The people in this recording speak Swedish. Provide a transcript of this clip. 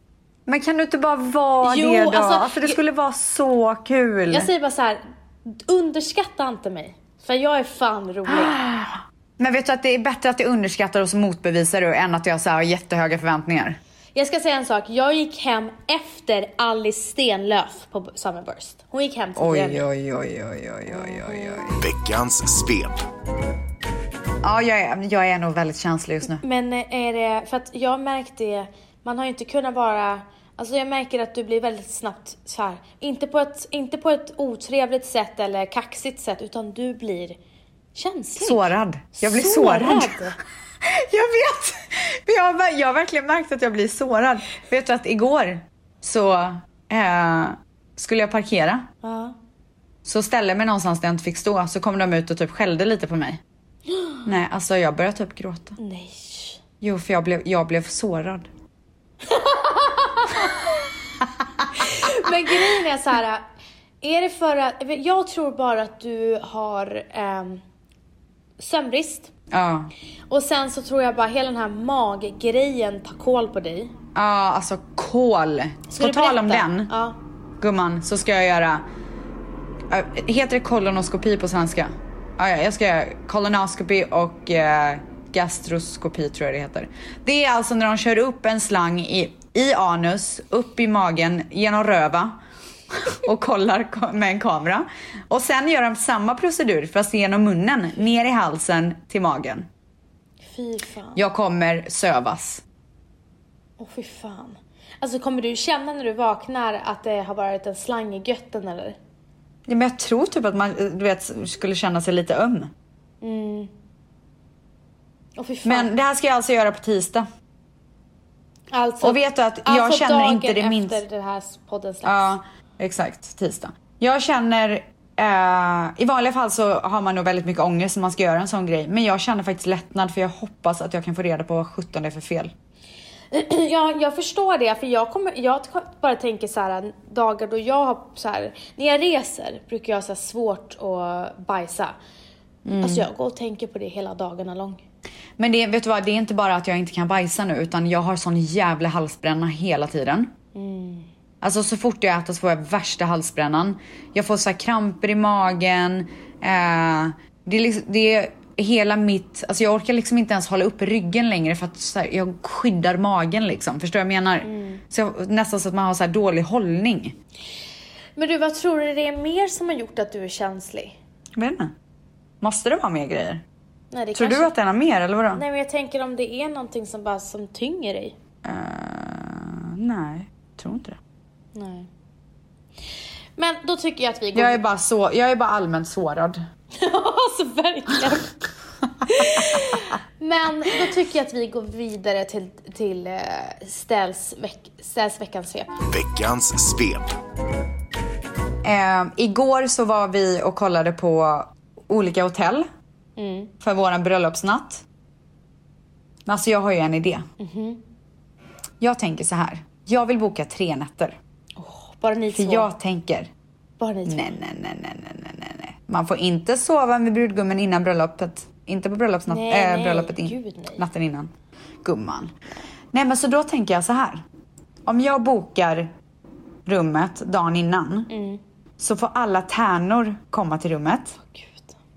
Men kan du inte bara vara Jo, det då? alltså, Alltså, det jag- skulle vara så kul. Jag säger bara så här, underskatta inte mig. För jag är fan rolig. Men vet du att det är bättre att jag underskattar och så motbevisar du än att jag så här har jättehöga förväntningar. Jag ska säga en sak. Jag gick hem efter Alice Stenlöf på Summerburst. Hon gick hem Oj, tidigare. oj, oj, oj, oj, oj, oj, oj. Veckans svep. Ja, jag är, jag är nog väldigt känslig just nu. Men eh, är det, för att jag märkte, man har ju inte kunnat vara, alltså jag märker att du blir väldigt snabbt så här. inte på ett, inte på ett otrevligt sätt eller kaxigt sätt, utan du blir känslig. Sårad. Jag blir sårad. Sårad. Jag vet! Men Jag har, ver- jag har verkligen märkt att jag blir sårad. Vet du att igår så eh, skulle jag parkera. Ja. Så ställde jag mig någonstans där jag inte fick stå. Så kom de ut och typ skällde lite på mig. Nej, alltså jag började typ gråta. Nej. Jo, för jag blev, jag blev sårad. Men grejen är så här. är det för att, jag tror bara att du har ehm, sömnbrist. Ja, Och sen så tror jag bara hela den här maggrejen tar koll på dig. ja alltså kol. Ska På du tal om berätta? den, Ja. gumman, så ska jag göra... eh, heter det kolonoskopi på svenska? Ah, Ja, ja, jag ska göra kolonoskopi och eh, gastroskopi tror jag det heter. Det är alltså när de kör upp en slang i, i anus, upp i magen, genom röva och kollar ko- med en kamera. Och sen gör de samma procedur fast genom munnen, ner i halsen till magen. Fy fan. Jag kommer sövas. Åh fy fan. Alltså kommer du känna när du vaknar att det har varit en slang i götten eller? Ja, men jag tror typ att man eh, du vet, skulle känna sig lite öm. Åh fy fan. Men det här ska jag alltså göra på tisdag. alltså, och vet du att jag alltså känner dagen inte det minsta- efter den här podden släpps. Ja, exakt. Tisdag. Jag känner, eh, i vanliga fall så har man nog väldigt mycket ångest när man ska göra en sån grej. Men jag känner faktiskt lättnad för jag hoppas att jag kan få reda på vad sjutton det är för fel. Ja, jag förstår det för jag, kommer, jag bara tänker så här äh, dagar då jag har så här, när jag reser brukar jag ha så här svårt att bajsa. Mm. Alltså jag går och tänker på det hela dagarna lång. Men det, vet du vad, det är inte bara att jag inte kan bajsa nu utan jag har sån jävla halsbränna hela tiden. Mm. Alltså så fort jag äter så får jag värsta halsbrännan. Jag får så här kramper i magen. Eh, det, är liksom, det är hela mitt, alltså jag orkar liksom inte ens hålla upp ryggen längre för att så här, jag skyddar magen liksom. Förstår du vad jag menar? Mm. Så jag, nästan så att man har så här dålig hållning. Men du, vad tror du det är mer som har gjort att du är känslig? Jag vet inte. Måste det vara mer grejer? Nej, det Tror kanske... du att den har mer eller vadå? Nej men jag tänker om det är någonting som bara som tynger dig. Eh, nej, tror inte det. Nej. Men då tycker jag att vi går Jag är bara, så, jag är bara allmänt sårad. alltså verkligen. Men då tycker jag att vi går vidare till, till eh, Ställs, veck, Ställs veckans svep. Veckans svep. Eh, igår så var vi och kollade på olika hotell för våran bröllopsnatt. Men alltså jag har ju en idé. Jag tänker så här. Jag vill boka tre nätter. Bara ni För två. jag tänker, Bara ni två. nej, nej, nej, nej, nej, nej, nej. Man får inte sova med brudgummen innan bröllopet. Inte på bröllopsnatt, Nej, eh, nej, bröllopet in, gud, nej. natten innan. Gumman. Nej men så då tänker jag så här. Om jag bokar rummet dagen innan Mm. så får alla tärnor komma till rummet. Gud.